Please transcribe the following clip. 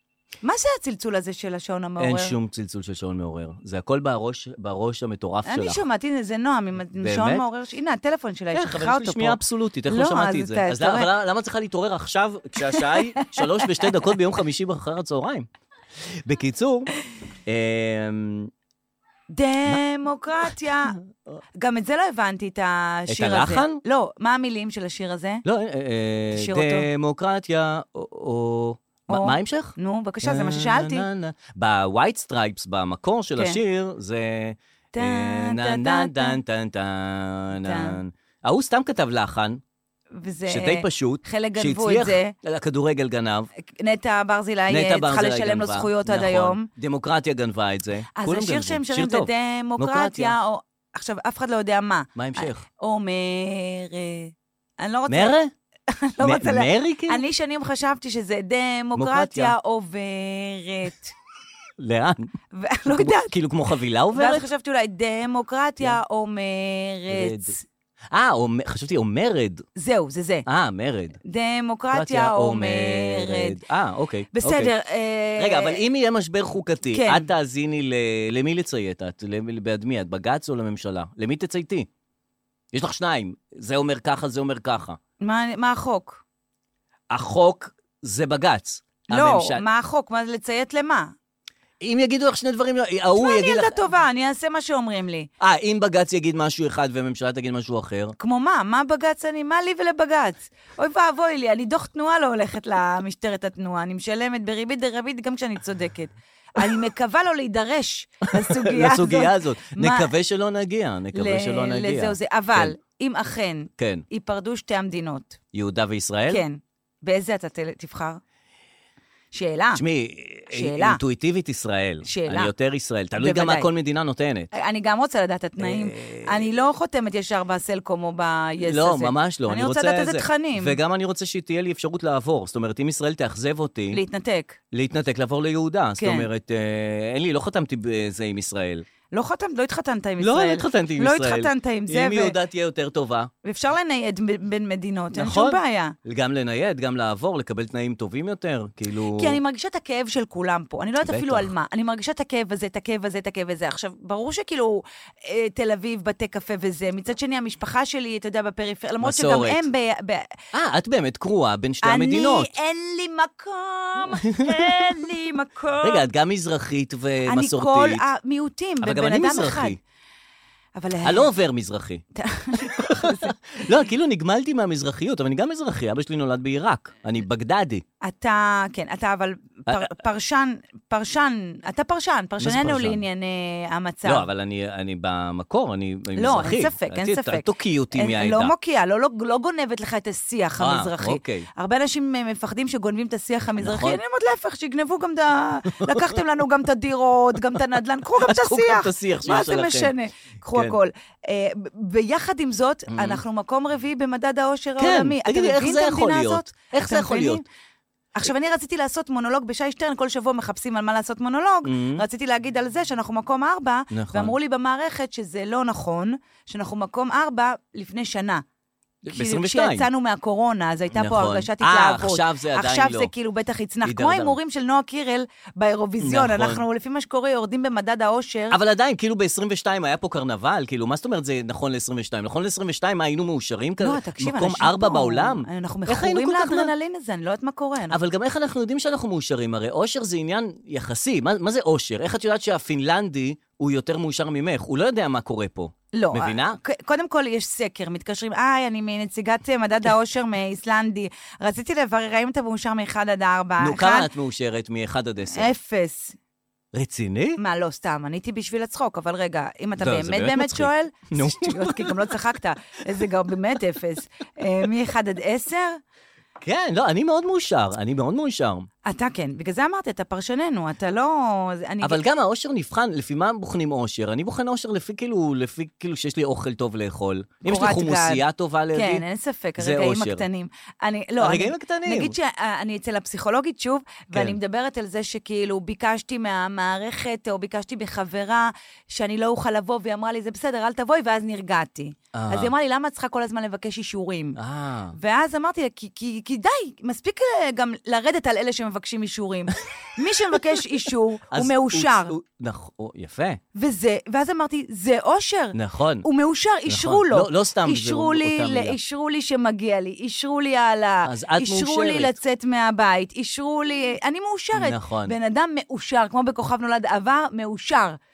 מה זה הצלצול הזה של השעון המעורר? אין שום צלצול של שעון מעורר. זה הכל בראש- בראש המטורף שלך. אני שומעתי איזה נועם עם באמת? השעון מעורר, ש- הנה הטלפון שלה, היא איך, אבל שכחה יש לי אותו שמיעה פה. אבסולוטית, איך לא, לא אז שמעתי את אתה- זה? אז למה- אתה- אבל למה- למה צריכה להתעורר עכשיו, כשהשעה היא שלוש ושתי דקות ביום חמישי אחר הצהריים? בקיצור, אמ, דמוקרטיה. גם את זה לא הבנתי, את השיר הזה. הלחן? לא, מה המילים של השיר הזה? לא, אה, אה, תשאיר אותו. דמוקרטיה, או- או... מה או. מה ההמשך? נו, בבקשה, זה מה ששאלתי. נה, נה, נה. ב-white stripes, במקור של כן. השיר, זה... טן, אה, טן, נה, טן, נה, טן. טן, טן, טן, טן. ההוא סתם כתב לחן, וזה... שדי פשוט, חלק גנבו את שהצליח, זה. הכדורגל גנב, נטע ברזילי אה, נטע צריכה ברזילי לשלם לו גנבה. זכויות עד נכון. היום. דמוקרטיה גנבה את זה. אז כולם השיר גנבו. שהם שיר שרים זה טוב. דמוקרטיה, דמוקרטיה. או... עכשיו, אף אחד לא יודע מה. מה ההמשך? אומר... אה, אני לא רוצה... מרה? לא מ- רוצה לה- מרי כאילו? אני שנים חשבתי שזה דמוקרטיה דמוקרטיה. עוברת. לאן? ולא לא יודעת. כאילו כמו חבילה ואז עוברת? כן. חשבתי אולי דמוקרטיה אומרת. רד. אה, אומר- חשבתי או מרד. זהו, זה זה. אה, מרד. דמוקרטיה אומרת. אה, אוקיי. אוקיי. בסדר. אה, רגע, אבל אם יהיה משבר חוקתי, כן. את תאזיני ל... למי לציית את? למי- בעד מי את? בג"ץ או לממשלה? למי תצייתי? יש לך שניים. זה אומר ככה, זה אומר ככה. מה מה החוק? החוק זה בג"ץ. לא, הממשל- מה החוק? מה לציית למה? אם יגידו לך שני דברים, אה, ההוא אני יגיד לך... ילדה טובה, אני אעשה מה שאומרים לי. אה, אם בג"ץ יגיד משהו אחד והממשלה תגיד משהו אחר, כמו מה? מה בג"ץ אני? מה לי ולבג"ץ? אוי ואבוי לי, אני דוח תנועה לא הולכת למשטרת התנועה, אני משלמת בריבית דריבית גם כשאני צודקת. אני מקווה לא להידרש לסוגיה הזאת. לסוגיה הזאת. מה- נקווה שלא נגיע, נקווה שלא ל- נגיע. לזה או זה. אבל כן. אם אכן כן, ייפרדו שתי המדינות, יהודה וישראל? כן, באיזה אתה תל- תבחר? שאלה. תשמעי, אה, שאלה. אינטואיטיבית ישראל. שאלה. אני יותר ישראל, תלוי גם בוודאי. מה כל מדינה נותנת. אני גם רוצה לדעת את התנאים. אני לא חותמת ישר בסלקום או ב-yes הזה. אה. לא, ממש לא. אני רוצה לדעת זה. איזה תכנים. וגם אני רוצה שתהיה לי אפשרות לעבור. זאת אומרת, אם ישראל תאכזב אותי, להתנתק. להתנתק, לעבור ליהודה. זאת כן. אומרת, אה, אין לי, לא חתמתי בזה עם ישראל. לא חתמת, לא התחתנת עם ישראל. לא, לא התחתנתי עם ישראל. לא התחתנת עם זה, אם ו- יהודה תהיה יותר טובה, ואפשר לנייד ב- בין מדינות, אין נכון. שום בעיה. גם לנייד, גם לעבור, לקבל תנאים טובים יותר, כאילו... כי אני מרגישה את הכאב של כולם פה, אני לא יודעת בטח. אפילו על מה. אני מרגישה את הכאב הזה, את הכאב הזה, את הכאב הזה. עכשיו, ברור שכאילו אה, תל אביב, בתי קפה וזה. מצד שני, המשפחה שלי, אתה יודע, בפריפריה, למרות שגם מסורת. הם... ב- ב- אה, את באמת קרועה בין שתי אני, המדינות. אין לי מקום, אין לי מקום. רגע, את גם מזרחית אני ומסורתית. כל המיעוטים, אבל בבן גם אני אדם אחד. מזרחי. אבל... אה, אני לא עובר מזרחי. לא, כאילו נגמלתי מהמזרחיות, אבל אני גם מזרחי, אבא שלי נולד בעיראק, אני בגדדי. אתה, כן, אתה אבל אה, פר, פרשן, פרשן, אתה פרשן, פרשננו פרשן? לענייני המצב. לא, אבל אני אני במקור, אני אני מזרחי. לא, אין ספק, אין אל ת- ספק. אל תוקיעי אותי אין- מי לא העדה. מוקיעה, לא, לא, לא גונבת לך את השיח אה, המזרחי. אוקיי. הרבה אנשים אה, מפחדים שגונבים את השיח המזרחי, נכון. אני אומרת להפך, שיגנבו גם את ה... לקחתם לנו גם את הדירות, גם את הנדל"ן, קחו גם את קחו גם השיח. את השיח מה שיש זה עליכם. משנה? קחו כן. Mm. הכל. אה, ב- ביחד עם זאת, אנחנו מקום רביעי במדד העושר העולמי. אתה כן, תגידי, איך מבין זה את יכול המדינה להיות? הזאת? איך אתם זה יכול מבינים? להיות? עכשיו, אני רציתי לעשות מונולוג בשי שטרן, כל שבוע מחפשים על מה לעשות מונולוג. Mhm. רציתי להגיד על זה שאנחנו מקום ארבע, נכון. ואמרו לי במערכת שזה לא נכון, שאנחנו מקום ארבע לפני שנה. כי ב-22. כשיצאנו מהקורונה, אז הייתה פה נכון. הרגשת אה, התלהבות. עכשיו זה עדיין עכשיו לא. זה כאילו בטח יצנח. כמו הידרדר. ההימורים של נועה קירל באירוויזיון. נכון. אנחנו, לפי מה שקורה, יורדים במדד האושר. אבל עדיין, כאילו ב-22 היה פה קרנבל, כאילו, מה זאת אומרת זה נכון ל-22? נכון ל-22 היינו מאושרים כזה? לא, תקשיב, מקום אנשים ארבע פה- בעולם? אנחנו איך היינו מכורים כל כך מה- לאדרנלין הזה, אני לא יודעת מה קורה. אנחנו- אבל גם איך אנחנו יודעים שאנחנו מאושרים? הרי אושר זה עניין יחסי. מה, מה זה אושר? איך את יודעת שהפינלנדי הוא יותר מאושר ממך? הוא לא יודע מה קורה פה. לא. מבינה? ק- קודם כל, יש סקר, מתקשרים, היי, אני מנציגת אה, מדד האושר מאיסלנדי. רציתי לברר האם אתה מאושר מ-1 עד 4. אה. נו, כמה את מאושרת מ-1 עד 10? אפס. רציני? מה, לא, סתם, עניתי בשביל הצחוק, אבל רגע, אם אתה לא, זה באמת באמת באמת מצחיק. שואל, נו. זה שטויות, כי גם לא צחקת, זה גם באמת אפס. אה, מ-1 עד 10? כן, לא, אני מאוד מאושר, אני מאוד מאושר. אתה כן, בגלל זה אמרתי, אתה פרשננו, אתה לא... זה- אני- אבל גם האושר נבחן, לפי מה בוחנים אושר? אני בוחן אושר לפי כאילו, לפי כאילו שיש לי אוכל טוב לאכול. אם יש לי קורת חומוסייה טובה לידי, כן, אין ספק, זה הרגעים אושר. הקטנים. אני, לא, הרגעים אני, הקטנים. נגיד שאני אצל הפסיכולוגית שוב, כן. ואני מדברת על זה שכאילו ביקשתי מהמערכת, או ביקשתי מחברה, שאני לא אוכל לבוא, והיא אמרה לי, זה בסדר, אל תבואי, ואז נרגעתי. אה. אז היא אמרה לי, למה את צריכה כל הזמן לבקש אישורים? אה, ואז אמרתי לה, כי, כי, כי די, מספיק אה, גם לרדת על אלה שמבקשים אישורים. מי שמבקש אישור, אז הוא מאושר. הוא- נכון, יפה, וזה, ואז אמרתי, זה אושר. נכון. הוא מאושר, אישרו לו. לא- לא סתם זה אישרו אותה לי, מילה. אישרו לי שמגיע לי, אישרו לי העלאה. אז את אישרו לי מאושרת. לצאת מהבית, אישרו לי... אני מאושרת. נכון. בן אדם מאושר, כמו בכוכב נולד עבר, מאושר.